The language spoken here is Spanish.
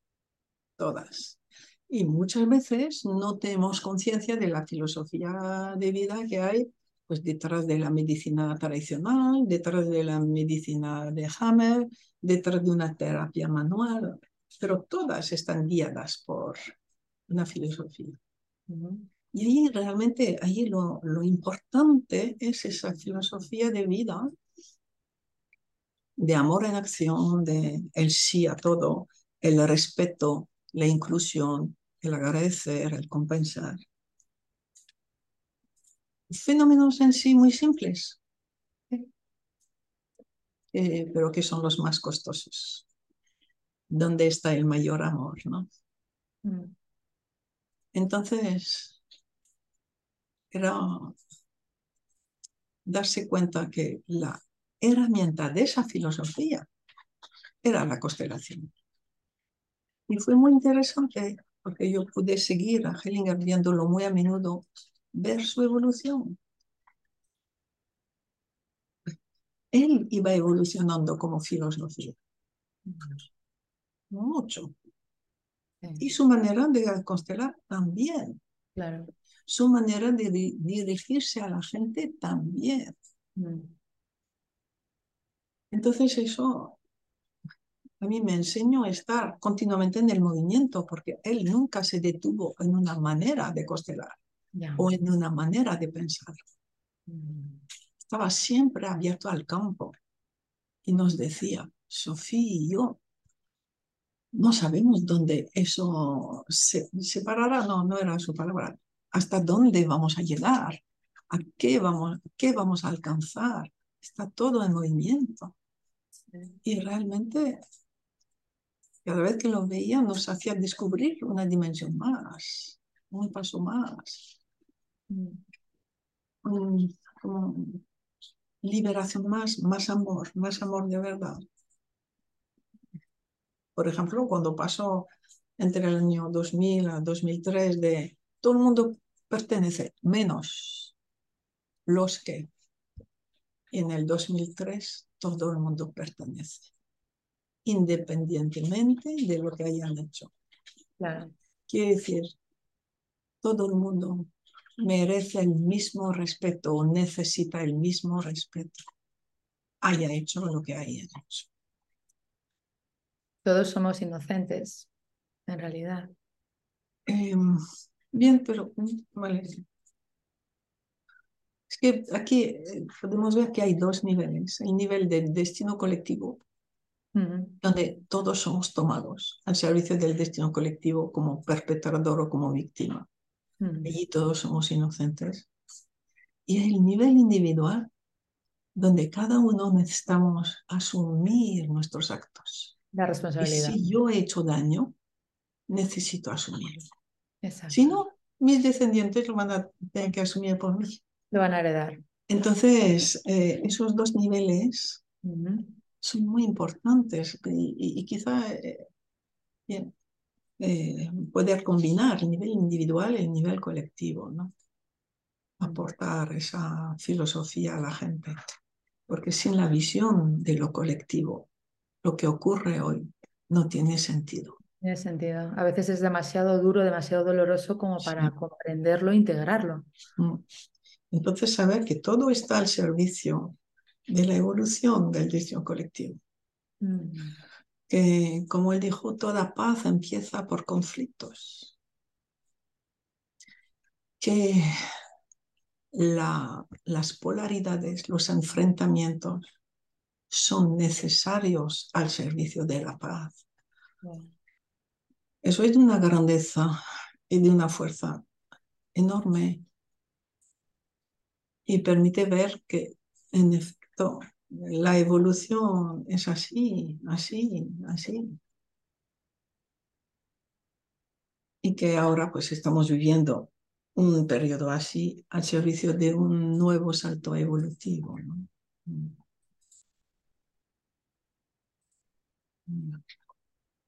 Todas. Y muchas veces no tenemos conciencia de la filosofía de vida que hay pues, detrás de la medicina tradicional, detrás de la medicina de Hammer, detrás de una terapia manual, pero todas están guiadas por una filosofía. Y ahí realmente, ahí lo, lo importante es esa filosofía de vida, de amor en acción, de el sí a todo, el respeto, la inclusión, el agradecer, el compensar. Fenómenos en sí muy simples, eh, pero que son los más costosos. ¿Dónde está el mayor amor? ¿no? Mm. Entonces, era darse cuenta que la herramienta de esa filosofía era la constelación. Y fue muy interesante porque yo pude seguir a Hellinger viéndolo muy a menudo, ver su evolución. Él iba evolucionando como filosofía, mucho. Sí, Y su manera de constelar también. claro. Su manera de di- dirigirse a la gente también. Mm. Entonces eso a mí me enseñó a estar continuamente en el movimiento porque él nunca se detuvo en una manera de constelar Ya. o en una manera de pensar. Mm. Estaba siempre abierto al campo y nos decía, Sofía y yo no sabemos dónde eso se separará, no, no era su palabra, hasta dónde vamos a llegar, a qué vamos, qué vamos a alcanzar. Está todo en movimiento. Y realmente, cada vez que lo veía, nos hacía descubrir una dimensión más, un paso más. Mm. como liberación más, más amor, más amor de verdad. Por ejemplo, cuando pasó entre el año 2000 a 2003 de todo el mundo pertenece, menos los que en el 2003 todo el mundo pertenece, independientemente de lo que hayan hecho. Quiere decir, todo el mundo merece el mismo respeto o necesita el mismo respeto, haya hecho lo que haya hecho. Todos somos inocentes, en realidad. Em, bien, pero vale. Es que aquí eh, podemos ver que hay dos niveles. El nivel del destino colectivo, donde todos somos tomados al servicio del destino colectivo como perpetrador o como víctima. Allí todos somos inocentes. Y el nivel individual, donde cada uno necesitamos asumir nuestros actos. La responsabilidad. Y si yo he hecho daño, necesito asumirlo. Si no, mis descendientes lo van a tener que asumir por mí. Lo van a heredar. Entonces, eh, esos dos niveles son muy importantes y, quizá eh, bien, eh, poder combinar el nivel individual y el nivel colectivo, ¿no? aportar esa filosofía a la gente, porque sin la visión de lo colectivo, lo que ocurre hoy no tiene sentido. Tiene sentido. A veces es demasiado duro, demasiado doloroso como para comprenderlo, integrarlo. Mm. Entonces, saber que todo está al servicio de la evolución del destino colectivo. Mm que, como él dijo, toda paz empieza por conflictos. Que las polaridades, los enfrentamientos son necesarios al servicio de la paz. Eso es de una grandeza y de una fuerza enorme y permite ver que, en efecto, la evolución es así, así, así. Y que ahora pues estamos viviendo un periodo así al servicio de un nuevo salto evolutivo.